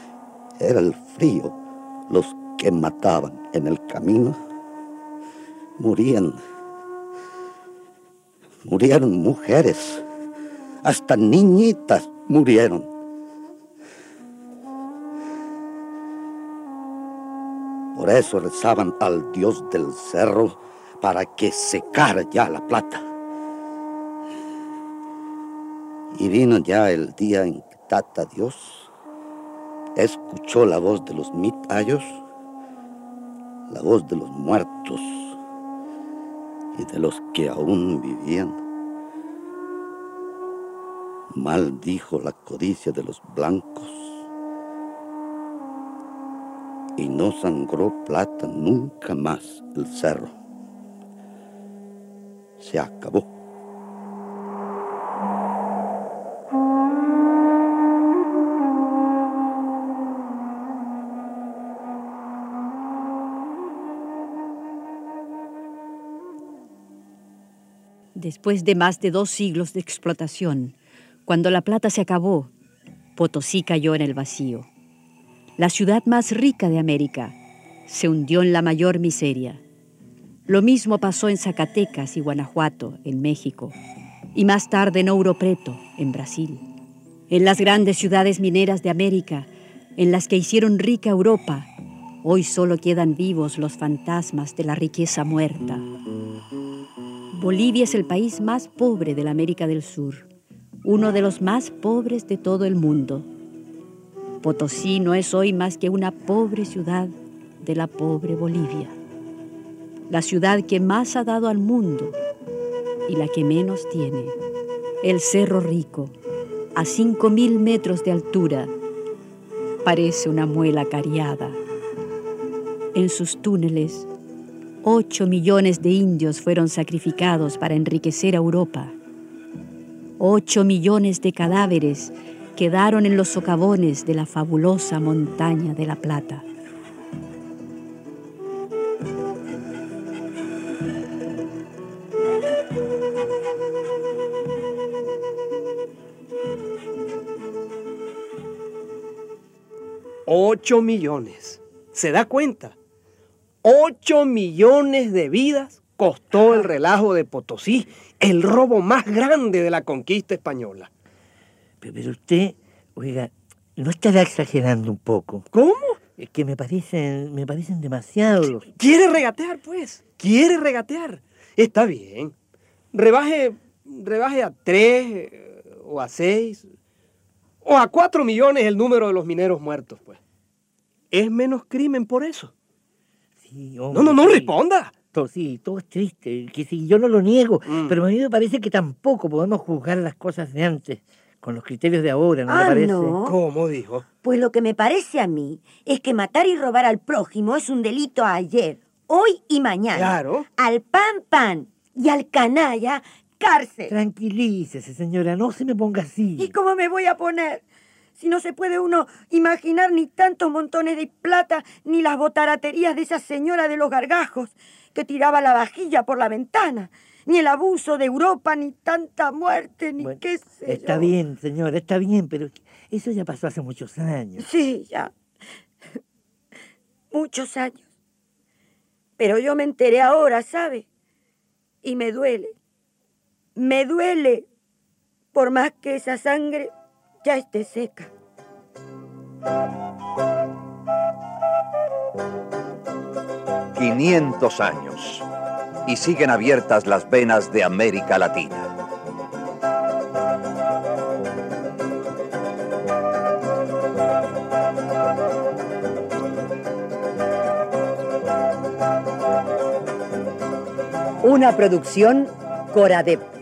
era el frío los que mataban en el camino. Morían, murieron mujeres, hasta niñitas murieron. Por eso rezaban al Dios del cerro para que secara ya la plata. Y vino ya el día en que Tata Dios escuchó la voz de los mitayos, la voz de los muertos y de los que aún vivían. Maldijo la codicia de los blancos y no sangró plata nunca más el cerro. Se acabó. Después de más de dos siglos de explotación, cuando la plata se acabó, Potosí cayó en el vacío. La ciudad más rica de América se hundió en la mayor miseria. Lo mismo pasó en Zacatecas y Guanajuato, en México, y más tarde en Ouro Preto, en Brasil. En las grandes ciudades mineras de América, en las que hicieron rica Europa, hoy solo quedan vivos los fantasmas de la riqueza muerta. Bolivia es el país más pobre de la América del Sur, uno de los más pobres de todo el mundo. Potosí no es hoy más que una pobre ciudad de la pobre Bolivia, la ciudad que más ha dado al mundo y la que menos tiene. El Cerro Rico, a cinco mil metros de altura, parece una muela cariada. En sus túneles, Ocho millones de indios fueron sacrificados para enriquecer a Europa. Ocho millones de cadáveres quedaron en los socavones de la fabulosa montaña de la Plata. 8 millones. ¿Se da cuenta? 8 millones de vidas costó el relajo de Potosí, el robo más grande de la conquista española. Pero, usted, oiga, ¿no estará exagerando un poco? ¿Cómo? Es que me parecen, me parecen demasiado los... ¿Quiere regatear, pues? ¿Quiere regatear? Está bien. Rebaje, rebaje a 3 o a 6 o a 4 millones el número de los mineros muertos, pues. Es menos crimen por eso. Sí, no, no, no sí. responda. Todo, sí, todo es triste, que sí, yo no lo niego, Mm. pero a mí me parece que tampoco podemos juzgar las cosas de antes con los criterios de ahora, ¿no Ah, le parece? no. ¿Cómo dijo? Pues lo que me parece a mí es que matar y robar al prójimo es un delito ayer, hoy y mañana. Claro. Al pan pan y al canalla, cárcel. Tranquilícese, señora, no se me ponga así. ¿Y cómo me voy a poner? Si no se puede uno imaginar ni tantos montones de plata, ni las botaraterías de esa señora de los gargajos que tiraba la vajilla por la ventana, ni el abuso de Europa, ni tanta muerte, ni qué sé Está yo. bien, señora, está bien, pero eso ya pasó hace muchos años. Sí, ya. Muchos años. Pero yo me enteré ahora, ¿sabe? Y me duele. Me duele. Por más que esa sangre ya esté seca. 500 años y siguen abiertas las venas de América Latina. Una producción Coradep,